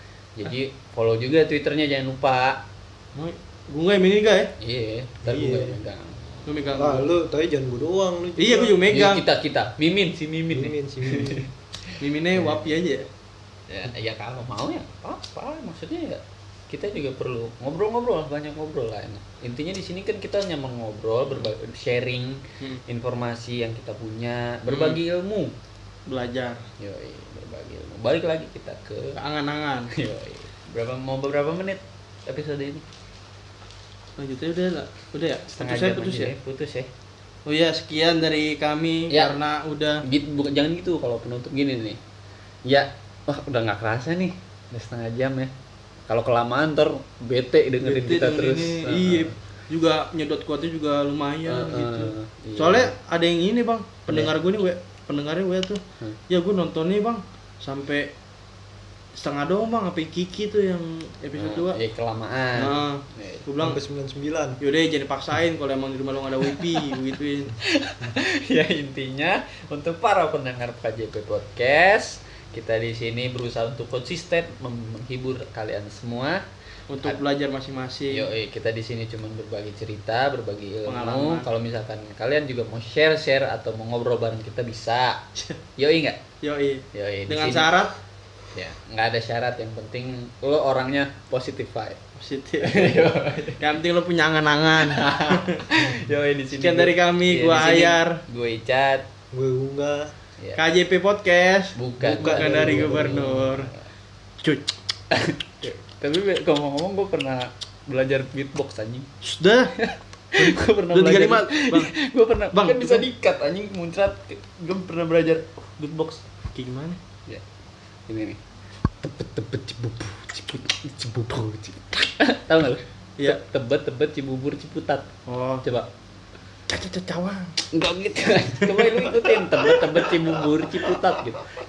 Jadi follow juga Twitternya jangan lupa. Mau gungga yang ini guys. Iya, ntar Iya. gue yang megang. Lu megang. Ah lu tapi jangan gue doang lu. Iya, gue juga megang. Iya, kita kita Mimin si Mimin nih. Mimin sih Mimin. Miminnya wapi aja. Ya, ya kalau mau ya apa maksudnya ya kita juga perlu ngobrol-ngobrol banyak ngobrol lah enak. Intinya di sini kan kita nyaman ngobrol, berbagi sharing Hmm. informasi yang kita punya, berbagi ilmu. Belajar. Yoi, berbagi ilmu. Balik lagi kita ke Angan-angan. Yoi. Berapa mau berapa menit episode ini? Lanjutnya udah lah. Udah ya. Putus jam ya, putus aja ya. Putus ya. Oh ya, sekian dari kami Ya. karena udah Gitu, bukan- jangan gitu kalau penutup gini nih. Ya, wah udah nggak kerasa nih, udah setengah jam ya. Kalau kelamaan ntar bete dengerin Bete kita dengerin terus. Ah, ini, Heeh. iya. juga nyedot kuatnya juga lumayan Heeh, gitu. iya. Soalnya ada yang ini, Bang. Pendengar gue nih, we, pendengarnya gue tuh. Hmm. Ya gue nonton nih, Bang, sampai setengah doang, Bang, sampai Kiki tuh yang episode Nah, 2. iya, kelamaan. Nah, Iya. gue bilang, Sampai 99. yaudah jangan dipaksain kalau emang di rumah lo gak ada wifi, gitu gituin. ya intinya untuk para pendengar KJP Podcast kita di sini berusaha untuk konsisten mem- menghibur kalian semua. Untuk belajar masing-masing. Yoi, kita di sini cuma berbagi cerita, berbagi ilmu. Pengalaman. Kalau misalkan kalian juga mau share-share atau mau ngobrol bareng kita bisa. Yoi nggak? Yoi. Yoi. di Dengan sini- syarat Ya, nggak ada syarat. Yang penting lo orangnya positive vibe. positif. yang penting lo punya angan-angan. Yoi di sini. Sekian dari kami, gua Ayar. gue Icat. Gue unggah. Ya. KJP Podcast. Bukan, Bukan dari gubernur. Cuy. Tapi be- ngomong-ngomong gue pernah belajar beatbox anjing. Sudah. gue pernah Dua, tiga, belajar. lima, Bang. gue pernah Bang, kan bisa itu- dikat anjing muncrat. Gue pernah belajar beatbox. Kayak gimana? Ya. Ini nih. Tebet tebet cibubur cibut cibubur cibut. Tahu enggak lu? Iya. Tebet tebet cibubur ciputat. Oh, Coba. cacat cawang. Enggak gitu. Coba lu ikutin tebet tebet cibubur ciputat gitu.